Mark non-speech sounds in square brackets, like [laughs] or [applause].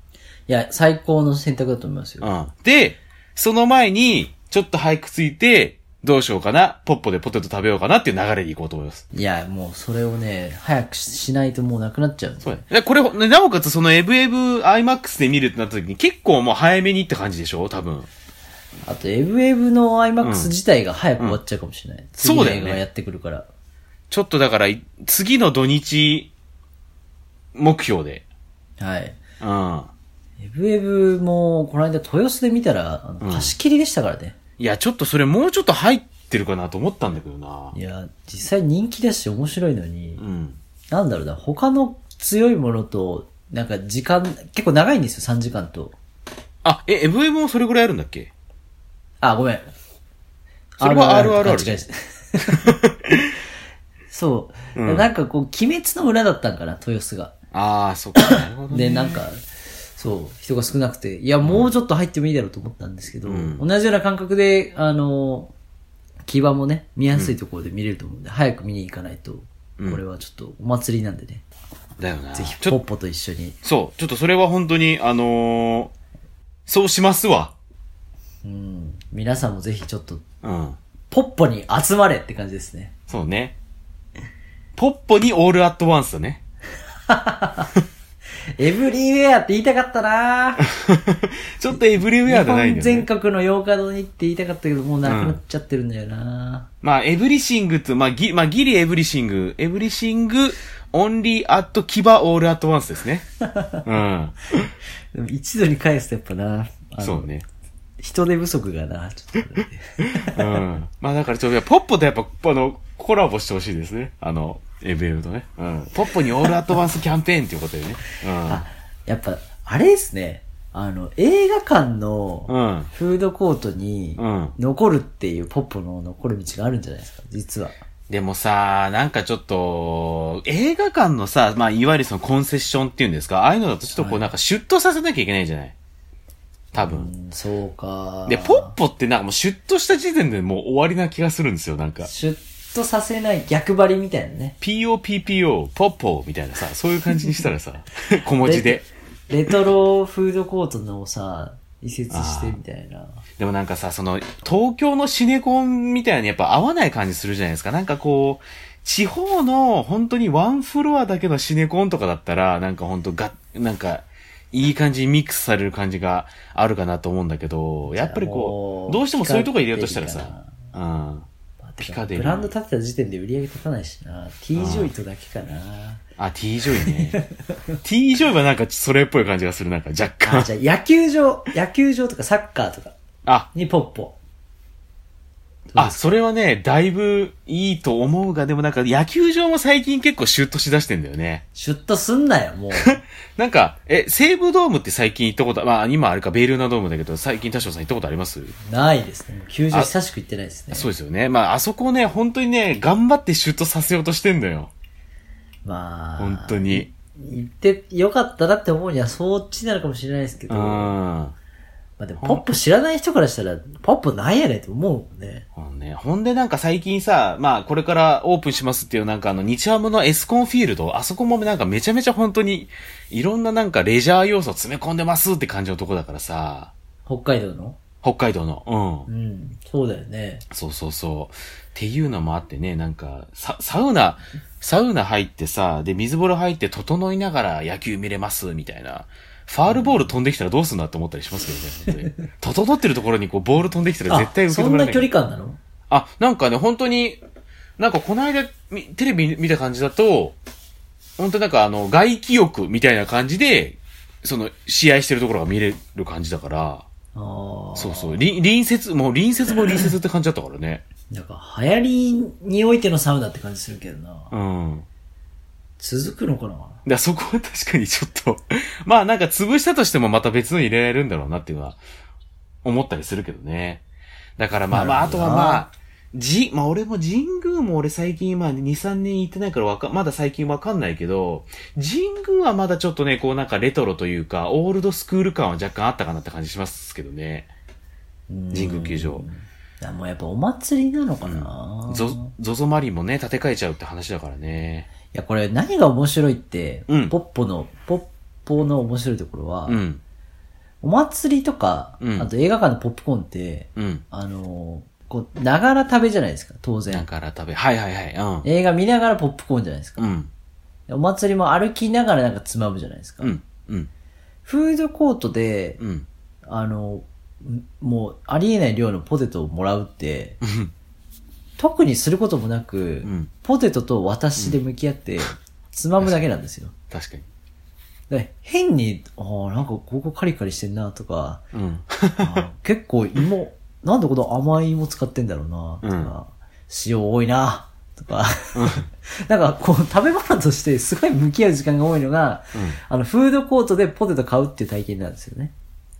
いや、最高の選択だと思いますよ。うん。で、その前に、ちょっと俳句ついて、どうしようかな、ポッポでポテト食べようかなっていう流れで行こうと思います。いや、もうそれをね、早くししないともうなくなっちゃうんでそうね。これ、ねなおかつそのエブエブ IMAX で見るってなった時に結構もう早めにって感じでしょ多分。あと、エブエブのう IMAX ん自体が早く終わっちゃうかもしれない。次そうのだよね映画がやってくるから。ちょっとだから、い次の土日、目標で。はい。うん。エブエブも、この間豊洲で見たら、あの貸し切りでしたからね。。いや、ちょっとそれもうちょっと入ってるかなと思ったんだけどないや、実際人気だし面白いのに、うん。なんだろうな、他の強いものと、なんか時間、結構長いんですよ、3時間と。あ、え、エブエブもそれぐらいあるんだっけあ、ごめん。それは RRR [laughs] と勘違いしてそう、うんなんかこう、鬼滅の裏だったんかな、豊洲が。ああ、そっか。なるほ [laughs] どねで、なんか、そう、人が少なくて、いや、もうちょっと入ってもいいだろうと思ったんですけど、うん同じような感覚で、あの、牙もね、見やすいところで見れると思うんで、早く見に行かないと、こうんれはちょっとお祭りなんでね、だよな。ぜひ、ちポッょポと一緒に。そう、ちょっとそれは本当に、あのーそうしますわ。うん、皆さんもぜひちょっと、うん。ポッポに集まれって感じですね。そうね。ポッポにオールアットワンスだね。エブリウェアって言いたかったなぁ。 [laughs] ちょっとエブリウェアじゃないんだ日本よ全ね。国の洋歌堂に行って言いたかったけど、もうなくなっちゃってるんだよな、まあ、エブリシングって、まあ、ギまあ、ギリエブリシング、エブリシング、オンリーアットキバオールアットワンスで [laughs] すね。うん。でも一度に返すとやっぱなあのそうね。人手不足がなち [laughs] ょっとね、うん。まあだからちょっとやっぱ、ポッポとやっぱ、あの、コラボしてほしいですね。あの、エブエブとね。うん。ポッポにオールアドバンスキャンペーンっていうことでね。あ、やっぱ、あれですね。あの、映画館うのん。うん。フードコートにうん残るっていうポッポの残る道があるんじゃないですか、実は。でもさ、なんかちょっと、映画館のさ、まあ、いわゆるそのコンセッションっていうんですか、ああいうのだとちょっとこうなんかシュッとさせなきゃいけないじゃない多う分。ん、そうか。で、ポッポってなんかもうシュッとした時点でもう終わりな気がするんですよ、なんか。シュッとさせない逆張りみたいなね。 POPPO、ポッポみたいなさ、そういう感じにした [laughs] らさ、小文字で。レトロフードコートのをさ、移設してみたいな。でもなんかさ、その、東京のシネコンみたいにやっぱ合わない感じするじゃないですか。なんかこう、地方の本当にワンフロアだけのシネコンとかだったら、なんか本当が、なんか、いい感じにミックスされる感じがあるかなと思うんだけど、やっぱりこう、どうしてもそういうとこ入れようとしたらさ、うん。まあピカデリーブランド立てた時点で売り上げ立たないしな。T ジョイトだけかな。あ、T ジョイね。T ジョイはなんかそれっぽい感じがする、なんか若あ、干。じゃあ野球場、野球場とかサッカーとかあ、にポッポ。あ、それはね、だいぶいいと思うが、でもなんか野球場も最近結構シュッとしだしてんだよね。シュッとすんなよ、 [laughs] もう。なんか、え、西武ドームって最近行ったこと、まあ今あれか、ベイルーナドームだけど、最近田代さん行ったことあります、ないですね。もう球場あ久しく行ってないですね。そうですよね。まああそこね、本当にね、頑張ってシュートさせようとしてんだよ。まあ、本当。に。行ってよかったなって思うにはそっちなのかもしれないですけうど、まん。あでもポップ知らない人からしたら、ポップなんやねんと思うもんね。ほんね、ほんでなんか最近さ、まあこれからオープンしますっていうなんかあの日ハムのエスコンフィールド、あそこもなんかめちゃめちゃ本当にいろんななんかレジャー要素詰め込んでますって感じのとこだからさ、北海道の。北海道の。うんう。ん。そうだよね。そうそうそう。っていうのもあってね、なんか、サ、サウナ、サウナ入ってさ、で、水風呂入って整いながら野球見れます、みたいな。ファールボール飛んできたらどうすんだって思ったりしますけどね、本当に。整ってるところにこう、ボール飛んできたら絶対あ受けそ止んめなられない。距離感なのあ、なんかね、本当に、なんかこの間、みテレビ見た感じだと、本当なんかあの、外気浴みたいな感じで、その、試合してるところが見れる感じだから、ああ。そうそう、り隣接、もう隣接も隣接って感じだったからね。なんか、流行りにおいてのサウナって感じするけどな。うん。続くのかなだからそこは確かにちょっと、 [laughs] まあなんか潰したとしてもまた別の入れられるんだろうなっていうのは思ったりするけどね。だからまあまあなあるほとどなはまあ、じ、まあ俺も神宮も俺最近まあ2、3年行ってないからわか、まだ最近わかんないけど、神宮はまだちょっとね、こうなんかレトロというか、オールドスクール感は若干あったかなって感じしますけどね。神宮球場。あもうやっぱお祭りなのかな、ゾ、ゾゾマリンもね、建て替えちゃうって話だからね。いや、これ何が面白いって、うんポッポの、ポッポの面白いところは、うん、お祭りとか、うんあと映画館のポップコーンって、うん。あのーこう、ながら食べじゃないですか、当だ然。から食べ、はいはいはい、映画見ながらポップコーンじゃないですかう。ん。うん、お祭りも歩きながらなんかつまむじゃないですか。うん、うん、フードコートで、うん。あの、んもう、ありえない量のポテトをもらうって、ん特にすることもなく、んポテトと私で向き合って、つまむだけなんですよ。確かに。で変に、ああ、なんかここカリカリしてんなと [laughs] か、うん。あー結構芋、なんでこの甘い芋使ってんだろうなとか、塩多いなとか、 [laughs] なんかこう食べ物としてすごい向き合う時間が多いのが、あのフードコートでポテト買うっていう体験なんですよね。